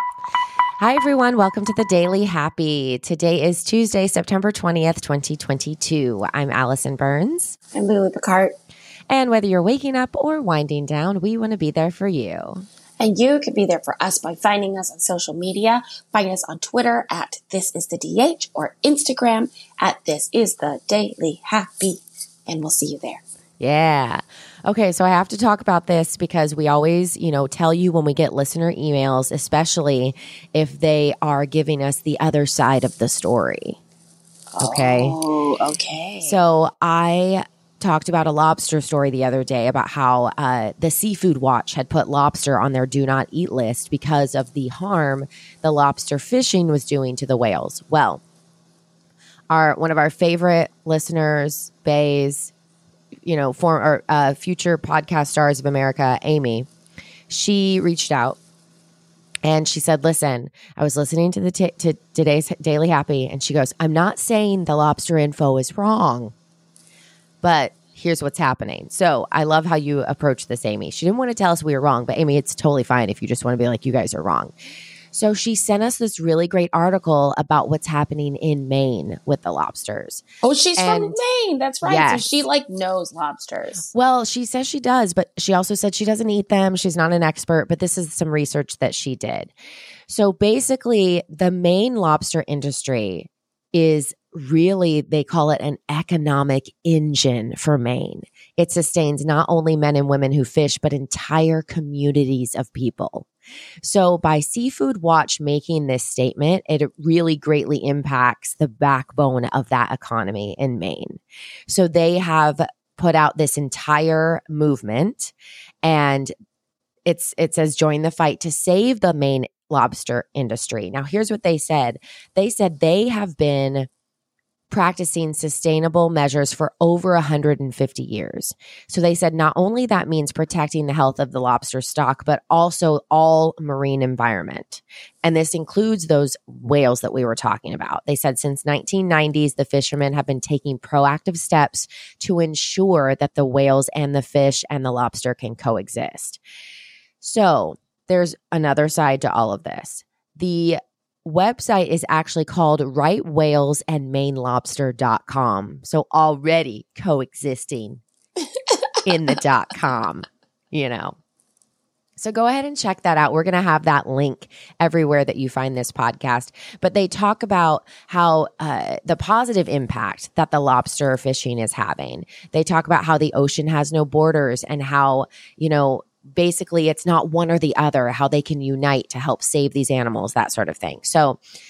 Hi, everyone. Welcome to the Daily Happy. Today is Tuesday, September 20th, 2022. I'm Allison Burns. I'm Lulu Picard. And whether you're waking up or winding down, we want to be there for you. And you can be there for us by finding us on social media. Find us on Twitter at This Is The DH or Instagram at This Is The Daily Happy. And we'll see you there. Yeah. Okay, so I have to talk about this because we always, you know, tell you when we get listener emails, especially if they are giving us the other side of the story. Okay. Oh, okay. So I talked about a lobster story the other day about how uh, the Seafood Watch had put lobster on their do not eat list because of the harm the lobster fishing was doing to the whales. Well, our one of our favorite listeners, Bays, you know, former or uh, future podcast stars of America, Amy, she reached out and she said, "Listen, I was listening to the t- to today's Daily Happy, and she goes, I'm not saying the lobster info is wrong." But here's what's happening. So I love how you approach this, Amy. She didn't want to tell us we were wrong, but Amy, it's totally fine if you just want to be like, you guys are wrong. So she sent us this really great article about what's happening in Maine with the lobsters. Oh, she's And- from Maine. That's right. Yes. So she like knows lobsters. Well, she says she does, but she also said she doesn't eat them. She's not an expert, but this is some research that she did. So basically, the Maine lobster industry is really, they call it an economic engine for Maine. It sustains not only men and women who fish, but entire communities of people. So by Seafood Watch making this statement, it really greatly impacts the backbone of that economy in Maine. So they have put out this entire movement and it's it says join the fight to save the Maine lobster industry. Now here's what they said. They said they have been practicing sustainable measures for over 150 years. So they said not only that means protecting the health of the lobster stock, but also all marine environment. And this includes those whales that we were talking about. They said since 1990s, the fishermen have been taking proactive steps to ensure that the whales and the fish and the lobster can coexist. So there's another side to all of this. The website is actually called right whales and mainelobster.com. So already coexisting in the dot com, you know. So go ahead and check that out. We're going to have that link everywhere that you find this podcast. But they talk about how uh, the positive impact that the lobster fishing is having. They talk about how the ocean has no borders and how, you know, basically it's not one or the other, how they can unite to help save these animals, that sort of thing. So